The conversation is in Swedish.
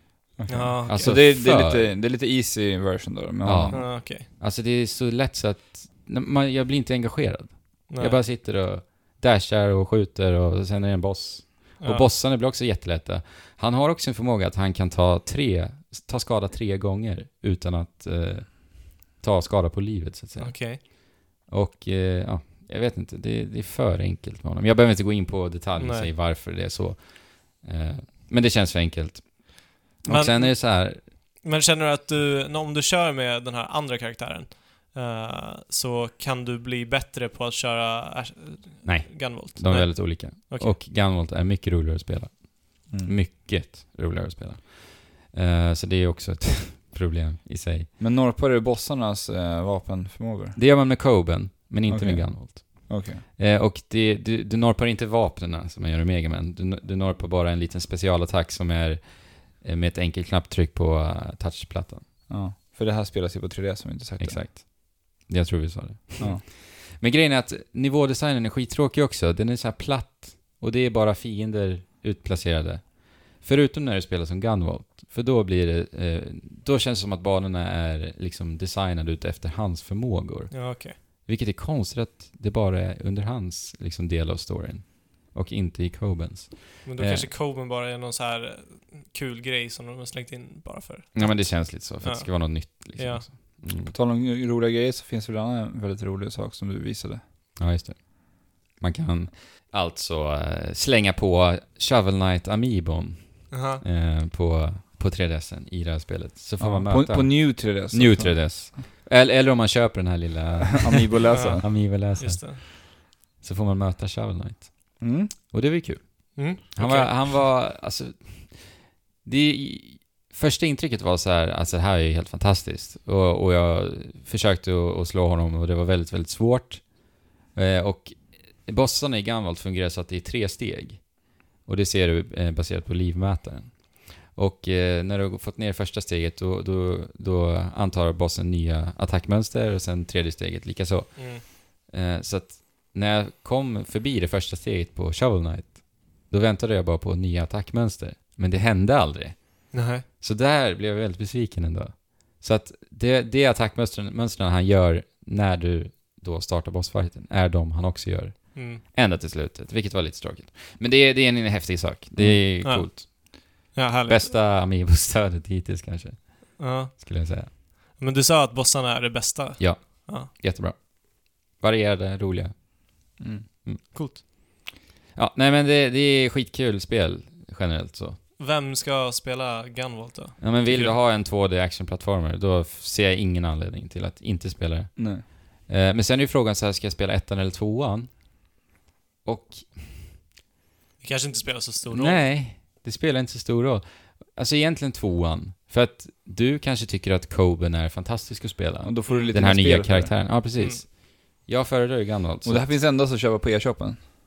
Okej. Ja, okej. Alltså, Så det, det, är lite, det är lite easy version då? Med Ja. Ja, okej. Alltså det är så lätt så att man, jag blir inte engagerad. Nej. Jag bara sitter och dashar och skjuter och sen är det en boss. Ja. Och bossarna blir också jättelätta. Han har också en förmåga att han kan ta tre, ta skada tre gånger utan att eh, ta skada på livet så att säga. Okej. Och eh, ja, jag vet inte, det, det är för enkelt med honom. Jag behöver inte gå in på detaljer och säga varför det är så. Eh, men det känns för enkelt. Och Men- sen är det så här, Men känner du att du, om du kör med den här andra karaktären, eh, så kan du bli bättre på att köra Ash- Nej. Gunvolt? de är Nej. väldigt olika. Okej. Och Gunvolt är mycket roligare att spela. Mm. Mycket roligare att spela. Eh, så det är också ett problem i sig. Men norpar du bossarnas eh, vapenförmågor? Det gör man med Coben, men inte Okej. med Gunvolt. Okej. Eh, och det, du, du norpar inte vapnen som man gör i Mega Man. Du, du norpar bara en liten specialattack som är eh, med ett enkelt knapptryck på uh, touchplattan. Ja. För det här spelas ju på 3D som vi inte sagt. Exakt. Jag tror vi sa det. Ja. Men grejen är att nivådesignen är skittråkig också. Den är så här platt och det är bara fiender utplacerade. Förutom när du spelar som Gunvolt. För då blir det... Eh, då känns det som att banorna är liksom designade ut efter hans förmågor. Ja, okej. Vilket är konstigt att det bara är under hans liksom, del av storyn. Och inte i Cobens. Men då Eh. kanske Coben bara är någon så här eh, kul grej som de har slängt in bara för. Ja men det känns lite så, för att Ja. det ska vara något nytt liksom. Ja. Mm. På tal om roliga grejer så finns det väl en annan väldigt rolig sak som du visade. Ja, just det. Man kan alltså eh, slänga på Shovel Knight Amiibon Aha. eh, på, på 3DSen i det här spelet. Så får man Ja, möta... på, på New 3DS. New 3DS. Eller, eller om man köper den här lilla Amiibo-läsaren. Amiibo-läsaren. Just det. Så får man möta Shovel Knight. Mm. Och det var ju kul. Mm. Han, okej. var, han var, alltså... Det, första intrycket var så här, alltså det här är ju helt fantastiskt. Och, och jag försökte att, att slå honom och det var väldigt, väldigt svårt. Eh, och bossarna i Gunvolt fungerar så att det är tre steg. Och det ser du eh, baserat på livmätaren. Och eh, när du har fått ner första steget då, då, då antar bossen nya attackmönster och sen tredje steget likaså. Mm. Eh, så att när jag kom förbi det första steget på Shovel Knight, då väntade jag bara på nya attackmönster. Men det hände aldrig. Nej. Så där blev jag väldigt besviken ändå. Så att det, det attackmönstren mönstren han gör när du då startar bossfighten är de han också gör. Mm. Ända till slutet, vilket var lite tråkigt. Men det, är- det är en häftig sak. Det är Mm. Coolt. Ja, härligt. Bästa Amiibo-stödet hittills kanske, Ja. skulle jag säga. Men du sa att bossarna är det bästa? Ja. Ja. Jättebra. Varierade, roliga. Mm. Coolt. Ja, nej men det, det är skitkul spel generellt så. Vem ska spela Gunvolt då? Ja, men vill du ha en 2D actionplattformer, då ser jag ingen anledning till att inte spela det. Nej. Eh, men sen är ju frågan så här, ska jag spela ettan eller tvåan? Och Det kanske inte spelar så stor roll. nej, det spelar inte så stor roll. Alltså egentligen tvåan. För att du kanske tycker att Coben är fantastisk att spela. Och då får du lite Den här nya karaktären. Ja, precis. Jag föredrar ju Gunvolt. Och det här finns endast att köpa på e-shoppen.